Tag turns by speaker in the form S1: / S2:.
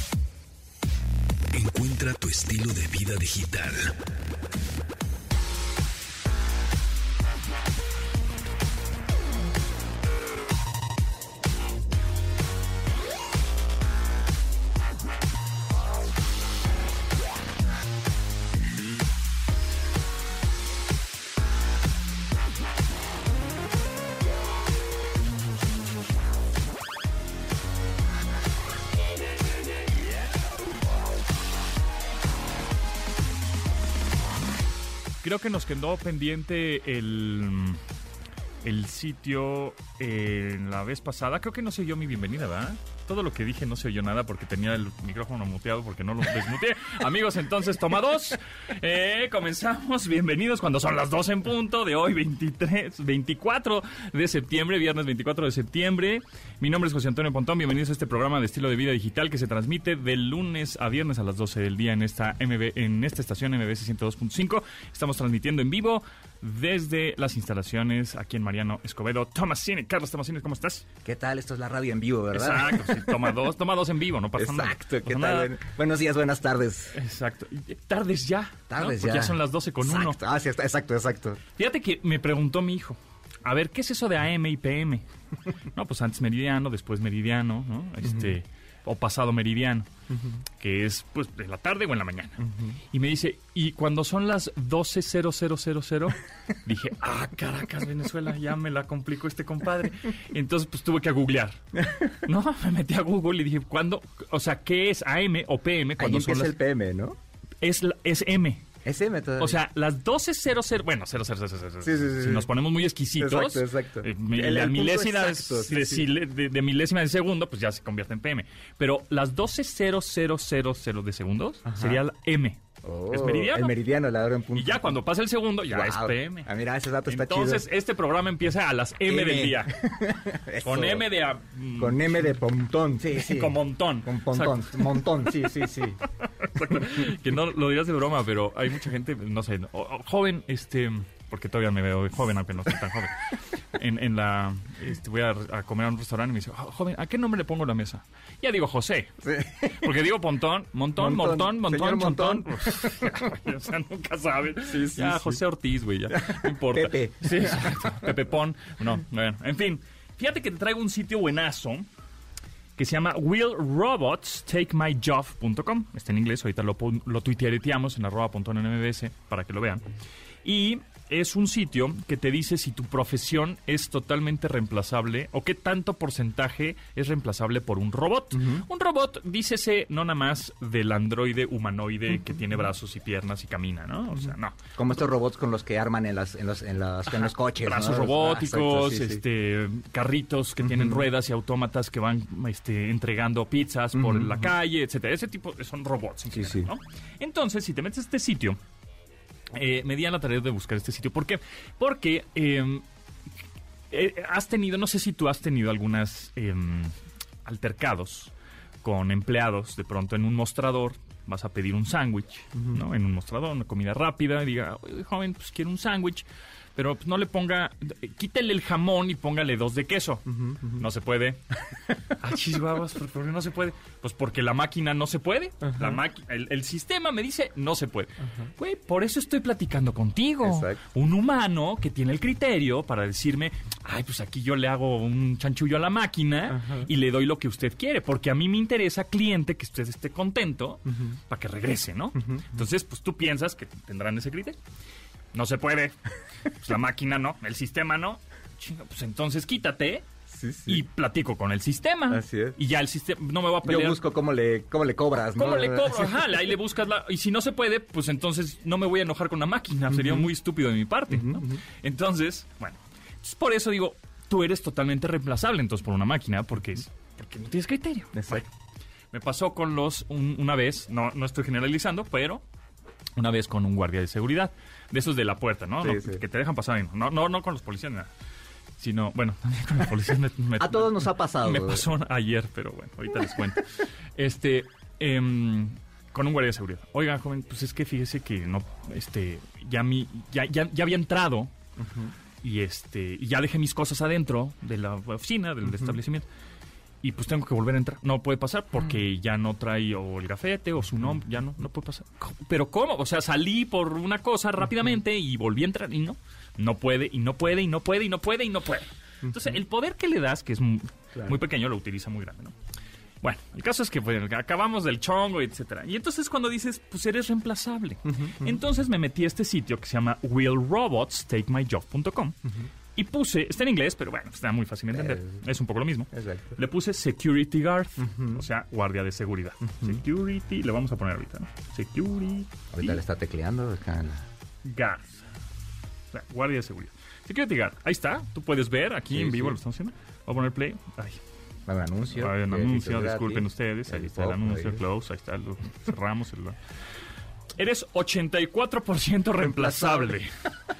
S1: Encuentra tu estilo de vida digital.
S2: Creo que nos quedó pendiente el, el sitio eh, en la vez pasada. Creo que no se oyó mi bienvenida, ¿verdad? Todo lo que dije no se oyó nada porque tenía el micrófono muteado porque no lo desmuteé. Amigos, entonces toma dos. Eh, comenzamos. Bienvenidos cuando son las dos en punto de hoy, 23, 24 de septiembre, viernes 24 de septiembre. Mi nombre es José Antonio Pontón. Bienvenidos a este programa de estilo de vida digital que se transmite de lunes a viernes a las 12 del día en esta MB, en esta estación MBS 102.5. Estamos transmitiendo en vivo desde las instalaciones aquí en Mariano Escobedo. Tomasini, Carlos Tomasini, ¿cómo estás?
S3: ¿Qué tal? Esto es la radio en vivo, ¿verdad?
S2: Exacto, sí, toma dos, toma dos en vivo, no pasa nada.
S3: Exacto, ¿qué tal? Buenos días, buenas tardes.
S2: Exacto. Eh, Tardes ya.
S3: Tardes ya.
S2: ya son las 12 con uno.
S3: Ah, sí, está- exacto, exacto.
S2: Fíjate que me preguntó mi hijo, a ver, ¿qué es eso de AM y PM? no, pues antes meridiano, después meridiano, ¿no? Este, o pasado meridiano, que es pues en la tarde o en la mañana. Y me dice, ¿y cuando son las 12.0000? Dije, ah, Caracas, Venezuela, ya me la complicó este compadre. Entonces, pues tuve que googlear. No, me metí a Google y dije, ¿cuándo? O sea, ¿qué es AM o PM
S3: Ahí
S2: cuando son
S3: empieza
S2: las...
S3: el PM, ¿no?
S2: Es, la- es M.
S3: Es M todavía.
S2: O sea, las 12.00, bueno, 0000,
S3: Sí, sí, sí,
S2: si nos ponemos muy exquisitos,
S3: Exacto, exacto.
S2: eh, mi-
S3: El-
S2: la
S3: el
S2: milésima de-
S3: exacto,
S2: de, de- de milésima de segundo, pues ya se convierte en PM. Pero las 12.0000 de segundos
S3: Ajá.
S2: sería la M.
S3: Oh,
S2: es meridiano.
S3: El meridiano, la hora en punto.
S2: Y ya cuando pasa el segundo, ya es. PM.
S3: Ah, mira, ese dato está
S2: Entonces,
S3: chido.
S2: este programa empieza a las M, del día. Con M de... a- mm,
S3: Con M de pontón, sí, sí.
S2: Con montón.
S3: Con pontón, montón, sí, sí, sí.
S2: que no lo dirás de broma, pero hay mucha gente, no sé, o- o joven, este, porque todavía me veo joven, aunque no soy tan joven. En, en la, este, voy a, a comer a un restaurante y me dice, "Oh, joven, ¿a qué nombre le pongo la mesa? Ya digo José,
S3: Sí.
S2: porque digo pontón, montón, montón,
S3: Montón.
S2: montón, o sea, nunca saben.
S3: Sí, sí,
S2: ya. José Ortiz, güey, ya, no importa.
S3: Pepe.
S2: Sí, exacto. Pepe Pon. No, bueno, en fin. Fíjate que te traigo un sitio buenazo que se llama willrobotstakemyjob.com. Está en inglés, ahorita lo, lo tuiteareteamos en arroba pontón en MBS para que lo vean. Y es un sitio que te dice si tu profesión es totalmente reemplazable o qué tanto porcentaje es reemplazable por un robot. Un robot, dícese no nada más del androide humanoide que tiene brazos y piernas y camina, ¿no? O sea, no.
S3: Como estos robots con los que arman en, las, en, los, en, las, en los coches. ¿no?
S2: brazos
S3: Ah,
S2: robóticos,
S3: exacto, sí, sí.
S2: este carritos que tienen ruedas y autómatas que van este, entregando pizzas por la calle, etcétera. Ese tipo son robots. en
S3: Sí,
S2: general,
S3: sí.
S2: ¿no? Entonces, si te metes a este sitio, eh, me di a la tarea de buscar este sitio. ¿Por qué? Porque eh, eh, has tenido, no sé si tú has tenido algunas em, altercados con empleados de pronto en un mostrador. Vas a pedir un sándwich, ¿no? En un mostrador, una comida rápida. Diga, "Oye, joven, pues quiero un sándwich. Pero pues, no le ponga, quítele el jamón y póngale dos de queso. No se puede. ah, chisguabas, ¿por qué no se puede? Pues porque la máquina no se puede. La el, el sistema me dice no se puede. Güey, por eso estoy platicando contigo.
S3: Exacto.
S2: Un humano que tiene el criterio para decirme, ay, pues aquí yo le hago un chanchullo a la máquina y le doy lo que usted quiere. Porque a mí me interesa, cliente, que usted esté contento para que regrese, ¿no? Entonces, pues tú piensas que tendrán ese criterio. No se puede. Pues la máquina no, el sistema no. Chinga, pues entonces quítate
S3: Sí, sí.
S2: y platico con el sistema.
S3: Así es.
S2: Y ya el sistema no me va a pelear.
S3: Yo busco cómo le, cómo le cobras, ¿no?
S2: ¿Cómo le cobro? Ajá, ahí le buscas la... Y si no se puede, pues entonces no me voy a enojar con la máquina. Sería muy estúpido de mi parte, ¿no? Entonces, bueno. entonces por eso digo, tú eres totalmente reemplazable entonces por una máquina porque, es, porque no tienes criterio.
S3: Exacto.
S2: Me pasó con los... un- una vez, no, no estoy generalizando, pero una vez con un guardia de seguridad. De esos de la puerta, ¿no?
S3: Sí,
S2: No,
S3: sí.
S2: Que te dejan pasar. ahí, No, no, no con los policías, nada. Sino, bueno, también con los policías. me- me-
S3: A todos nos ha pasado.
S2: me pasó ayer, pero bueno, ahorita les cuento. Este, em, con un guardia de seguridad. Oiga, joven, pues es que fíjese que no, este, ya mi, ya, ya, ya había entrado y este, y ya dejé mis cosas adentro de la oficina, del establecimiento. Y pues tengo que volver a entrar. No puede pasar porque ya no trae o el gafete o su nombre, ya no, no puede pasar. Pero ¿cómo? O sea, salí por una cosa rápidamente y volví a entrar y no. No puede, y no puede, y no puede, y no puede, y no puede. Entonces, el poder que le das, que es muy,
S3: Claro.
S2: muy pequeño, lo utiliza muy grande, ¿no? Bueno, el caso es que bueno, acabamos del chongo, etcétera. Y entonces cuando dices, pues eres reemplazable. Entonces me metí a este sitio que se llama willrobotstakemyjob.com y puse, está en inglés, pero bueno, está muy fácil de entender.
S3: Eh,
S2: es un poco lo mismo.
S3: Exacto.
S2: Le puse security guard, o sea, guardia de seguridad. Security, le vamos a poner ahorita, ¿no? Security
S3: Ahorita le está tecleando. acá
S2: guard. O sea, guardia de seguridad. Security guard, ahí está. Tú puedes ver aquí
S3: Sí,
S2: en vivo
S3: sí.
S2: lo estamos haciendo. Voy a poner play. Ay,
S3: Va un anuncio.
S2: hay un
S3: que
S2: anuncio, disculpen ustedes. Ahí está el anuncio, close, ahí está, lo cerramos. El... Eres 84% reemplazable.